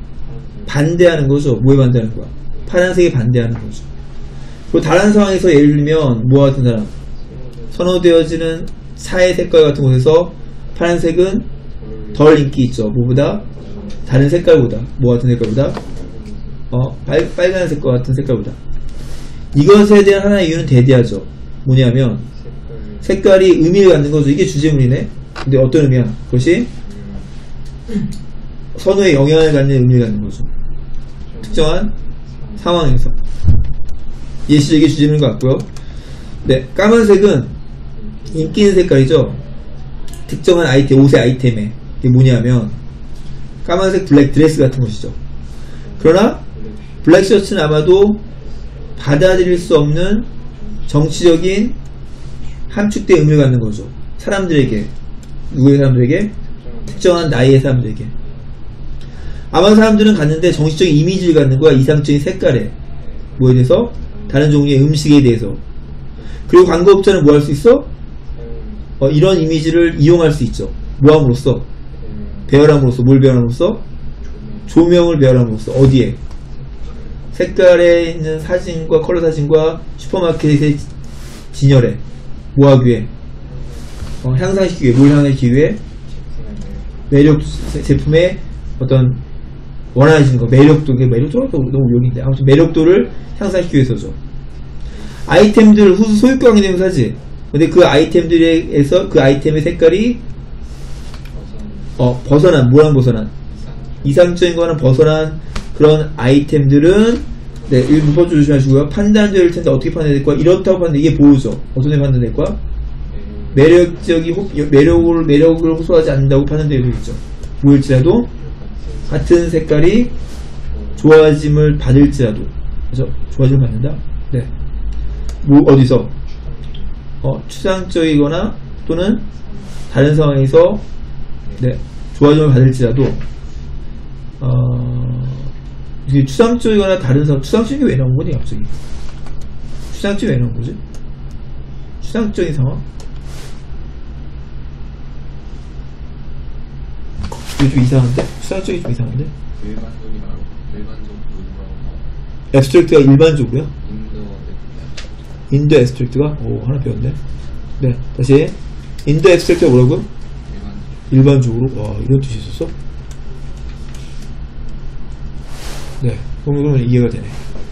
반대하는 거죠. 뭐에 반대하는 거야? 파란색에 반대하는 거죠. 그리고 다른 상황에서 예를 들면 뭐와 같은 사람 선호되어지는 차의 색깔 같은 곳에서 파란색은 덜 인기 있죠. 뭐보다 다른 색깔보다 뭐 같은 색깔보다 어 빨, 빨간색 과 같은 색깔보다 이것에 대한 하나의 이유는 대대하죠. 뭐냐면 색깔이 의미를 갖는 거죠. 이게 주제문이네. 근데 어떤 의미야? 그것이 선호에 영향을 갖는 의미를 갖는 거죠. 특정한 상황에서 예시 이게 주제문인 것 같고요. 네, 까만색은 인기 있는 색깔이죠. 특정한 아이템, 옷의 아이템에 이게 뭐냐면 까만색 블랙 드레스 같은 것이죠. 그러나 블랙 셔츠는 아마도 받아들일 수 없는 정치적인 함축된 의미를 갖는 거죠. 사람들에게 누구의 사람들에게 특정한 나이의 사람들에게 아마 사람들은 갔는데 정치적인 이미지를 갖는 거야 이상적인 색깔에 뭐에 대해서 다른 종류의 음식에 대해서 그리고 광고업자는 뭐 할 수 있어? 어, 이런 이미지를 이용할 수 있죠. 뭐함으로써 배열함으로써 뭘 배열함으로써? 조명을 배열함으로써. 어디에? 색깔에 있는 사진과 컬러 사진과 슈퍼마켓의 진열에 뭐하기 위해 어, 향상시키기 위해 뭘 향상시키기 위해 매력 제품의 어떤 원하시는 거 매력도 이게 매력도 너무 욕인데. 아무튼 매력도를 향상시키기 위해서죠. 아이템들 후 소유권이 되면 사지 근데 그 아이템들에서 그 아이템의 색깔이 어 벗어난 뭐랑 벗어난 이상적인 거는 벗어난 그런 아이템들은 네, 일부 퍼주 조심하시고요. 판단될 텐데 어떻게 판단될 거야? 이렇다고 판단 이게 보호죠. 어떻게 판단될 거야? 매력적이 호- 매력을 매력을 호소하지 않는다고 판단되어 있죠. 뭐일지라도 같은 색깔이 좋아짐을 받을지라도 그래서 좋아짐을 받는다. 네. 뭐 어디서 어, 추상적이거나 또는 다른 상황에서 네, 좋아짐을 받을지라도 어, 이게 추상적이거나 다른 추상적인 게 왜 나온 거니 갑자기 추상적이 왜 나온 거지? 추상적인 상황? 좀 이상한데? 추상적이 좀 이상한데? 일반적이라고 일반적으로 앱스트랙트가 일반적으로요? 인도 인도 앱스트랙트가? 오 하나 배웠네 네 다시 인도 앱스트랙트가 뭐라고요? 일반적 일반적으로? 와 이런 뜻이 있었어? 네. 그러면, 이해가 되네.